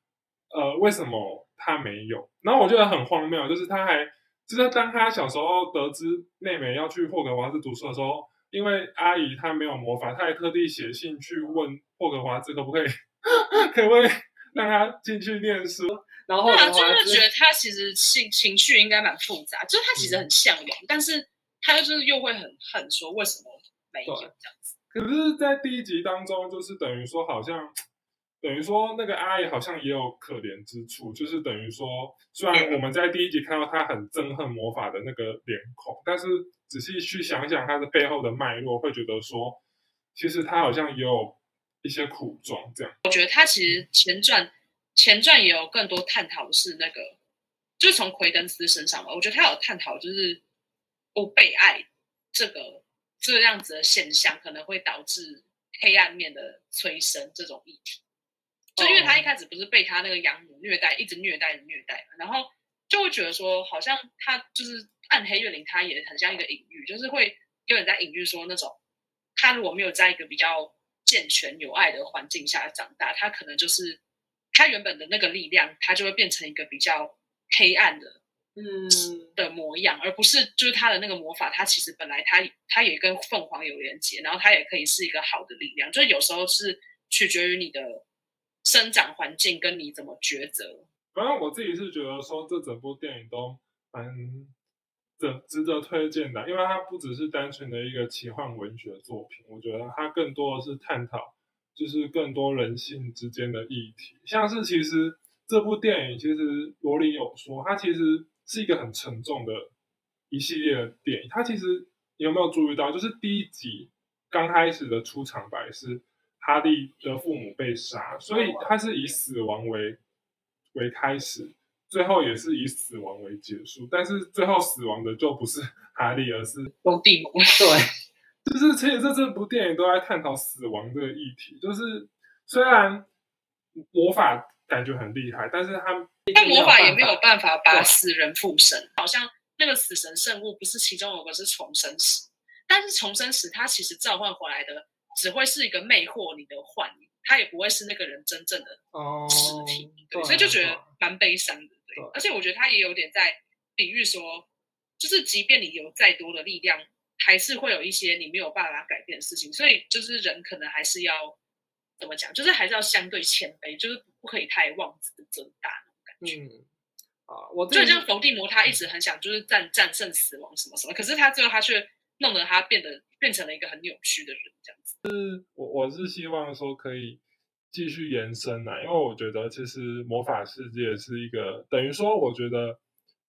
呃，为什么她没有？然后我觉得很荒谬，就是她还就是当他小时候得知妹妹要去霍格华兹读书的时候，因为阿姨她没有魔法，她还特地写信去问霍格华兹可不可以，可不可以让他进去念书。然后就是觉得他其实情情绪应该蛮复杂，就是他其实很向往，但是他就是又会很恨，说为什么没有这样子。可是，在第一集当中，就是等于说好像 等于说那个阿姨好像也有可怜之处，就是等于说，虽然我们在第一集看到她很憎恨魔法的那个脸孔，但是仔细去想想她的背后的脉络，会觉得说，其实她好像也有一些苦衷。这样，我觉得他其实前传前传也有更多探讨是那个，就是从奎登斯身上吧，我觉得他有探讨就是不被爱这个这样子的现象，可能会导致黑暗面的催生这种议题。就因为他一开始不是被他那个养母虐待，一直虐待虐待，然后就会觉得说，好像他就是暗黑月灵，他也很像一个隐喻，就是会有人在隐喻说，那种他如果没有在一个比较健全有爱的环境下长大，他可能就是他原本的那个力量，他就会变成一个比较黑暗的，嗯的模样，而不是就是他的那个魔法，他其实本来他他也跟凤凰有连接，然后他也可以是一个好的力量，就是有时候是取决于你的。生长环境跟你怎么抉择？反正我自己是觉得说，这整部电影都蛮值值得推荐的，因为它不只是单纯的一个奇幻文学作品，我觉得它更多的是探讨，就是更多人性之间的议题。像是其实这部电影，其实罗琳有说，它其实是一个很沉重的一系列的电影。它其实你有没有注意到，就是第一集刚开始的出场白是。哈利的父母被杀，所以他是以死亡为为开始，最后也是以死亡为结束。但是最后死亡的就不是哈利，而是伏地魔。对，就是其实这这部电影都在探讨死亡这个议题。就是虽然魔法感觉很厉害，但是他但魔法也没有办法把死人复生。好像那个死神圣物不是其中有个是重生石，但是重生石它其实召唤回来的。只会是一个魅惑你的幻影，他也不会是那个人真正的实体，对，所以就觉得蛮悲伤的，对。而且我觉得他也有点在比喻说，就是即便你有再多的力量，还是会有一些你没有办法改变的事情，所以就是人可能还是要怎么讲，就是还是要相对谦卑，就是不可以太妄自尊大那种感觉。嗯，啊，我就像伏地魔，他一直很想就是战战胜死亡什么什么，可是他最后他却弄得他变得变成了一个很扭曲的人，这样子。是我我是希望说可以继续延伸啊，因为我觉得其实魔法世界是一个等于说，我觉得